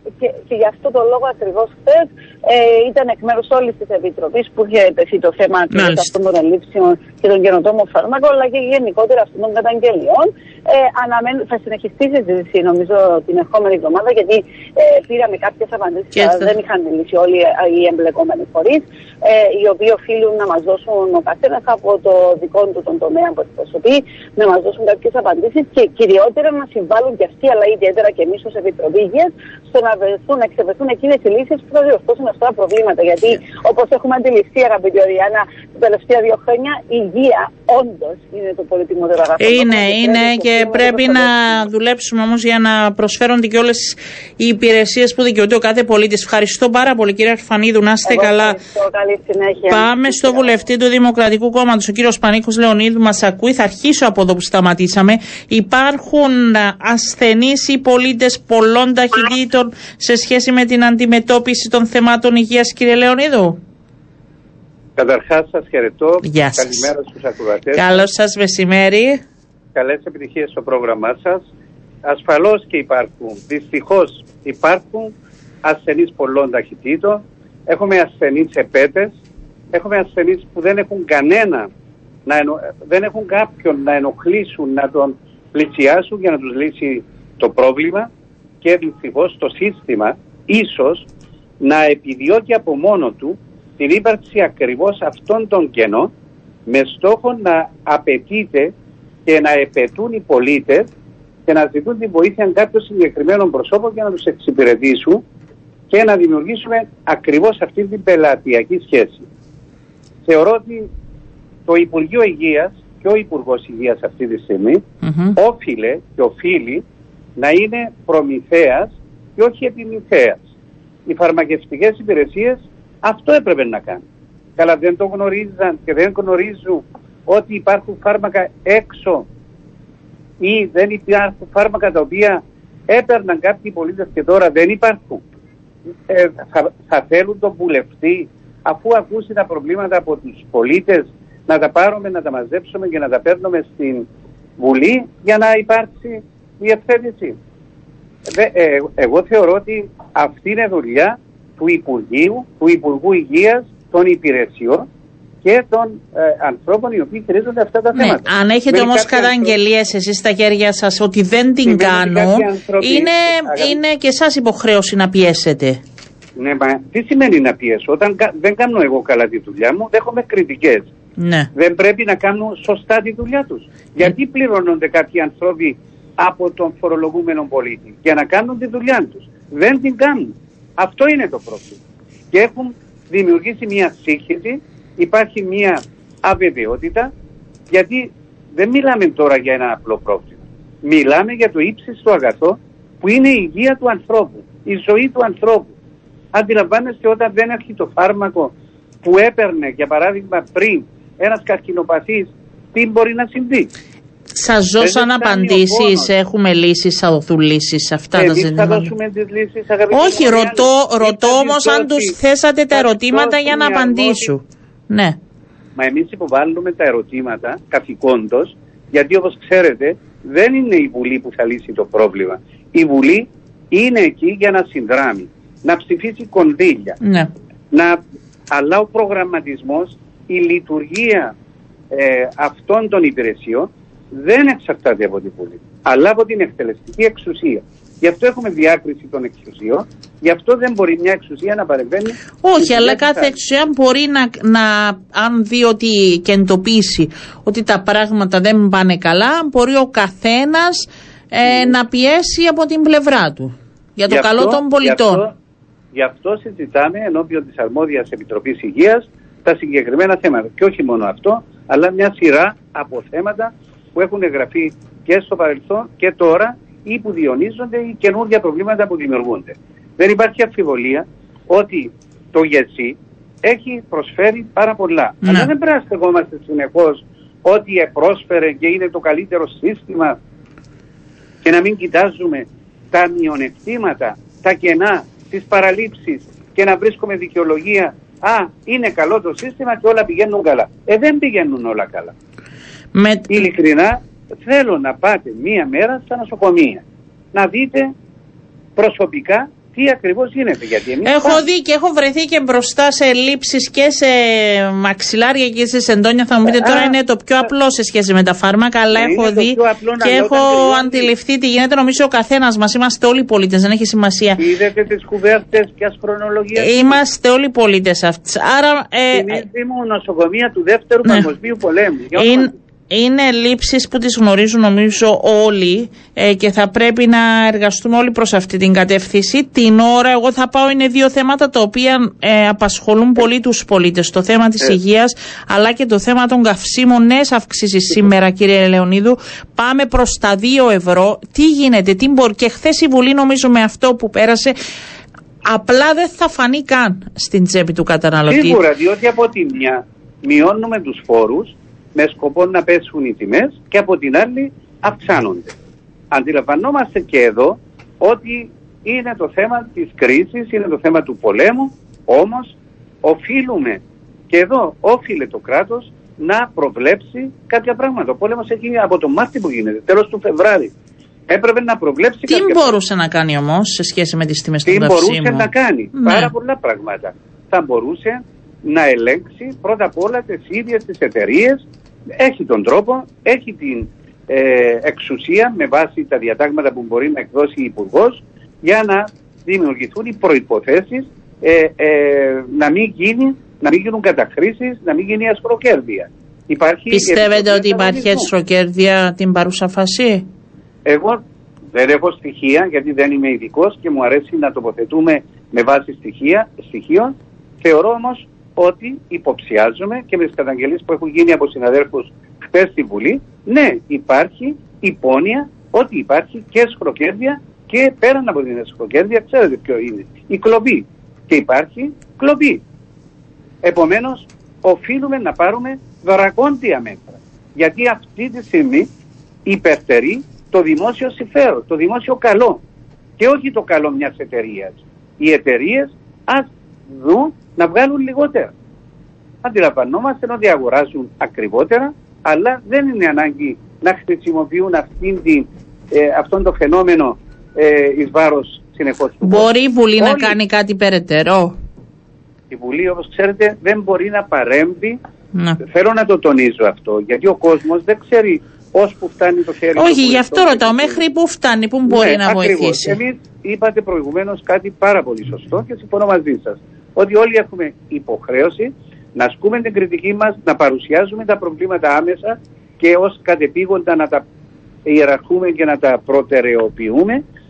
και, και γι' αυτό το λόγο ακριβώς χθες ε, ήταν εκ μέρους όλης της Επιτροπής που είχε τεθεί το θέμα αυτών των ελλείψεων και των καινοτόμων φάρμακων, αλλά και γενικότερα αυτών των καταγγελιών. Ε, αναμένω, θα συνεχιστεί η συζήτηση νομίζω την ερχόμενη εβδομάδα, γιατί ε, πήραμε κάποιες απαντήσεις που δεν είχαν μιλήσει όλοι οι εμπλεκόμενοι φορείς, ε, οι οποίοι οφείλουν να μας δώσουν ο καθένας από το δικό του τον τομέα που εκπροσωπεί, να μας δώσουν κάποιες απαντήσεις και κυριότερα να συμβάλλουν και αυτοί, αλλά ιδιαίτερα και εμείς ως Επιτροπή Υγείας, στο να βρεθούν, να εξευρεθούν εκείνες οι λύσεις που θα διορθώσουν αυτά τα προβλήματα. Γιατί όπως έχουμε αντιληφθεί, αγαπητή Οριάννα, τα τελευταία δύο χρόνια η υγεία όντως είναι το πολύτιμότερο αγαθό. Είναι, είναι και πρέπει να δουλέψουμε όμως για να προσφέρονται και όλες οι υπηρεσίες που δικαιούται ο κάθε πολίτης. Ευχαριστώ πάρα πολύ, κύριε Αρφανίδου, να είστε καλά. Καλή συνέχεια. Πάμε στο βουλευτή του Δημοκρατικού Κόμματος, ο κύριος Πανίκος Λεωνίδου, μας ακούει. Θα αρχίσω από εδώ που σταματήσαμε. Υπάρχουν ασθενείς ή πολίτες πολλών ταχυτήτων σε σχέση με την αντιμετώπιση των θεμάτων υγείας, κύριε Λεωνίδου; Καταρχάς, σας χαιρετώ. Γεια σας. Καλημέρα στους ακροατές. Καλό σας μεσημέρι. Καλές επιτυχίες στο πρόγραμμά σας. Ασφαλώς και υπάρχουν. Δυστυχώς υπάρχουν ασθενείς πολλών ταχυτήτων. Έχουμε ασθενείς επέτε. Έχουμε ασθενείς που δεν έχουν κανένα, να ενο... δεν έχουν κάποιον να ενοχλήσουν, να τον πλησιάσουν για να τους λύσει το πρόβλημα και δυστυχώς το σύστημα ίσως να επιδιώκει από μόνο του την ύπαρξη ακριβώς αυτών των κενών με στόχο να απαιτείται και να επαιτούν οι πολίτες και να ζητούν την βοήθεια κάποιων συγκεκριμένων προσώπων για να τους εξυπηρετήσουν και να δημιουργήσουμε ακριβώς αυτή την πελατειακή σχέση. Θεωρώ ότι το Υπουργείο Υγείας και ο Υπουργός Υγείας αυτή τη στιγμή mm-hmm. όφιλε και οφείλει να είναι προμηθέας και όχι επιμηθέας. Οι φαρμακευτικές υπηρεσίες αυτό έπρεπε να κάνει. Καλά δεν το γνωρίζαν και δεν γνωρίζουν ότι υπάρχουν φάρμακα έξω ή δεν υπάρχουν φάρμακα τα οποία έπαιρναν κάποιοι πολίτες και τώρα δεν υπάρχουν. Ε, θα, θα θέλουν τον βουλευτή αφού ακούσει τα προβλήματα από τους πολίτες να τα πάρουμε, να τα μαζέψουμε και να τα παίρνουμε στην Βουλή για να υπάρξει διευθέτηση. Ε, εγώ θεωρώ ότι αυτή είναι δουλειά του Υπουργείου, του Υπουργού Υγείας, των υπηρεσιών και των ε, ανθρώπων οι οποίοι χρειάζονται αυτά τα ναι, θέματα. Αν έχετε όμως καταγγελίες εσείς στα χέρια σας ότι δεν την κάνουν, είναι, είναι και εσάς υποχρέωση να πιέσετε. Ναι, μα τι σημαίνει να πιέσω; Όταν δεν κάνω εγώ καλά τη δουλειά μου, δέχομαι κριτικές. Ναι. Δεν πρέπει να κάνουν σωστά τη δουλειά τους. Γιατί πληρώνονται κάποιοι άνθρωποι από τον φορολογούμενο πολίτη; Για να κάνουν τη δουλειά τους. Δεν την κάνουν. Αυτό είναι το πρόβλημα. Και έχουν δημιουργήσει μια σύγχυση, υπάρχει μια αβεβαιότητα, γιατί δεν μιλάμε τώρα για ένα απλό πρόβλημα. Μιλάμε για το ύψιστο αγαθό που είναι η υγεία του ανθρώπου, η ζωή του ανθρώπου. Αντιλαμβάνεστε όταν δεν έχει το φάρμακο που έπαιρνε, για παράδειγμα, πριν ένας καρκινοπαθής, τι μπορεί να συμβεί; Σας δώσαν απαντήσεις, έχουμε λύσεις, θα δοθούν λύσεις σε αυτά Εμείς τα ζητήματα. θα δώσουμε τις λύσεις, αγαπητοί Όχι, μου, ρωτώ, Ριάννη. ρωτώ Ήταν όμως αν τους δώσει- θέσατε τα θα ερωτήματα για να δώσουν οι απαντήσουν. Ναι. Μα εμείς υποβάλλουμε τα ερωτήματα καθηκόντως, γιατί όπως ξέρετε δεν είναι η Βουλή που θα λύσει το πρόβλημα. Η Βουλή είναι εκεί για να συνδράμει, να ψηφίσει κονδύλια, ναι. να, αλλά ο προγραμματισμός, η λειτουργία ε, αυτών των υπηρεσιών δεν εξαρτάται από τη Βουλή, αλλά από την εκτελεστική εξουσία. Γι' αυτό έχουμε διάκριση των εξουσιών, γι' αυτό δεν μπορεί μια εξουσία να παρεμβαίνει. Όχι, στη αλλά δουλειά της κάθε άλλης. εξουσία μπορεί να, να, αν δει ότι και εντοπίσει ότι τα πράγματα δεν πάνε καλά, μπορεί ο καθένας ε, να πιέσει από την πλευρά του. Για το Γι' καλό αυτό- των Γι πολιτών. αυτό, γι' αυτό συζητάμε ενώπιον της αρμόδιας Επιτροπής Υγείας τα συγκεκριμένα θέματα. Και όχι μόνο αυτό, αλλά μια σειρά από θέματα που έχουν εγγραφεί και στο παρελθόν και τώρα ή που διονύζονται ή καινούργια προβλήματα που δημιουργούνται. Δεν υπάρχει αμφιβολία ότι το ΓΕΣΥ έχει προσφέρει πάρα πολλά. Ναι. Αλλά δεν πρέπει να στεγόμαστε συνεχώς ότι πρόσφερε και είναι το καλύτερο σύστημα και να μην κοιτάζουμε τα μειονεκτήματα, τα κενά, τις παραλήψεις και να βρίσκουμε δικαιολογία «Α, είναι καλό το σύστημα και όλα πηγαίνουν καλά». Ε, δεν πηγαίνουν όλα καλά. Με, Ειλικρινά θέλω να πάτε μία μέρα στα νοσοκομεία. Να δείτε προσωπικά τι ακριβώς γίνεται. Γιατί εμείς Έχω πάμε. δει και έχω βρεθεί και μπροστά σε λήψεις και σε μαξιλάρια και σε σεντόνια. Θα μου πείτε Α, τώρα είναι το πιο απλό σε σχέση με τα φάρμακα, αλλά Ναι, έχω είναι το δει πιο απλό, και αλλά έχω όταν τελειώνει- αντιληφθεί τι γίνεται. Νομίζω ο καθένας μας είμαστε όλοι πολίτες, δεν έχει σημασία. Είδατε τις κουβέρτες ποιας χρονολογίας. Είμαστε όλοι πολίτες αυτοί. Άρα ε, Θυμίζει μου νοσοκομεία του δεύτερου Ναι. παγκοσμίου πολέμου. Για όνομα είναι, του. είναι λήψεις που τις γνωρίζουν νομίζω όλοι ε, και θα πρέπει να εργαστούμε όλοι προς αυτή την κατεύθυνση. Την ώρα εγώ θα πάω είναι δύο θέματα τα οποία ε, απασχολούν πολύ τους πολίτες. Το θέμα της Ε. υγείας αλλά και το θέμα των καυσίμων. Νέες αυξήσεις σήμερα κύριε Λεωνίδου. Πάμε προς τα 2 ευρώ. Τι γίνεται, τι μπορεί. Και χθες η Βουλή νομίζω με αυτό που πέρασε απλά δεν θα φανεί καν στην τσέπη του καταναλωτή. Σίγουρα, διότι από τη μια μειώνουμε τους φόρους με σκοπό να πέσουν οι τιμές και από την άλλη αυξάνονται. Αντιλαμβανόμαστε και εδώ ότι είναι το θέμα της κρίσης, είναι το θέμα του πολέμου, όμως οφείλουμε και εδώ όφιλε το κράτος να προβλέψει κάποια πράγματα. Ο πόλεμος έχει από τον Μάρτιο που γίνεται, τέλος του Φεβράρι. Έπρεπε να προβλέψει Τι κάποια μπορούσε να κάνει όμως σε σχέση με τις τιμές τι των μπορούσε καυσίμων; να κάνει; Ναι. Πάρα πολλά πράγματα. Θα μπορούσε να ελέγξει πρώτα απ' όλα τις ίδιες τις εταιρείες. Έχει τον τρόπο, έχει την ε, εξουσία με βάση τα διατάγματα που μπορεί να εκδώσει η υπουργός για να δημιουργηθούν οι προϋποθέσεις ε, ε, να, μην γίνει, να μην γίνουν καταχρήσεις, να μην γίνει ασχροκέρδεια. Υπάρχει η Πιστεύετε Επιτροπή ότι υπάρχει Ανταγωνισμού. εσχροκέρδεια την παρούσα φασή. Εγώ δεν έχω στοιχεία γιατί δεν είμαι ειδικός και μου αρέσει να τοποθετούμε με βάση στοιχεία, στοιχείων. Θεωρώ όμως ότι υποψιάζομαι και με τις καταγγελίες που έχουν γίνει από συναδέλφους χθες στη Βουλή, ναι, υπάρχει υπόνοια ότι υπάρχει και σχροκέρδια και πέραν από την σχροκέρδια, ξέρετε ποιο είναι, η κλοπή. Και υπάρχει κλοπή. Επομένως, οφείλουμε να πάρουμε δρακόντια μέτρα. Γιατί αυτή τη στιγμή υπερτερεί το δημόσιο συμφέρον, το δημόσιο καλό και όχι το καλό μιας εταιρείας. Οι εταιρείες ας δουν να βγάλουν λιγότερα. Αντιλαμβανόμαστε ότι αγοράζουν ακριβότερα, αλλά δεν είναι ανάγκη να χρησιμοποιούν αυτήν την, ε, αυτόν το φαινόμενο ε, εις βάρος συνεχώς του Μπορεί η Βουλή να Όλοι- κάνει κάτι περαιτέρω; Η Βουλή, όπως ξέρετε, δεν μπορεί να παρέμβει. Ναι. Θέλω να το τονίζω αυτό, γιατί ο κόσμος δεν ξέρει ως που φτάνει το χέρι του Όχι, βουλευτών γι' αυτό και ρωτάω. του Μέχρι πού φτάνει, πού μπορεί ναι, να ακριβώς. βοηθήσει; Εμείς είπατε προηγουμένως κάτι πάρα πολύ σωστό και συμφωνώ μαζί σας. Ότι όλοι έχουμε υποχρέωση να ασκούμε την κριτική μας, να παρουσιάζουμε τα προβλήματα άμεσα και ως κατεπήγοντα να τα ιεραρχούμε και να τα προτεραιοποιούμε,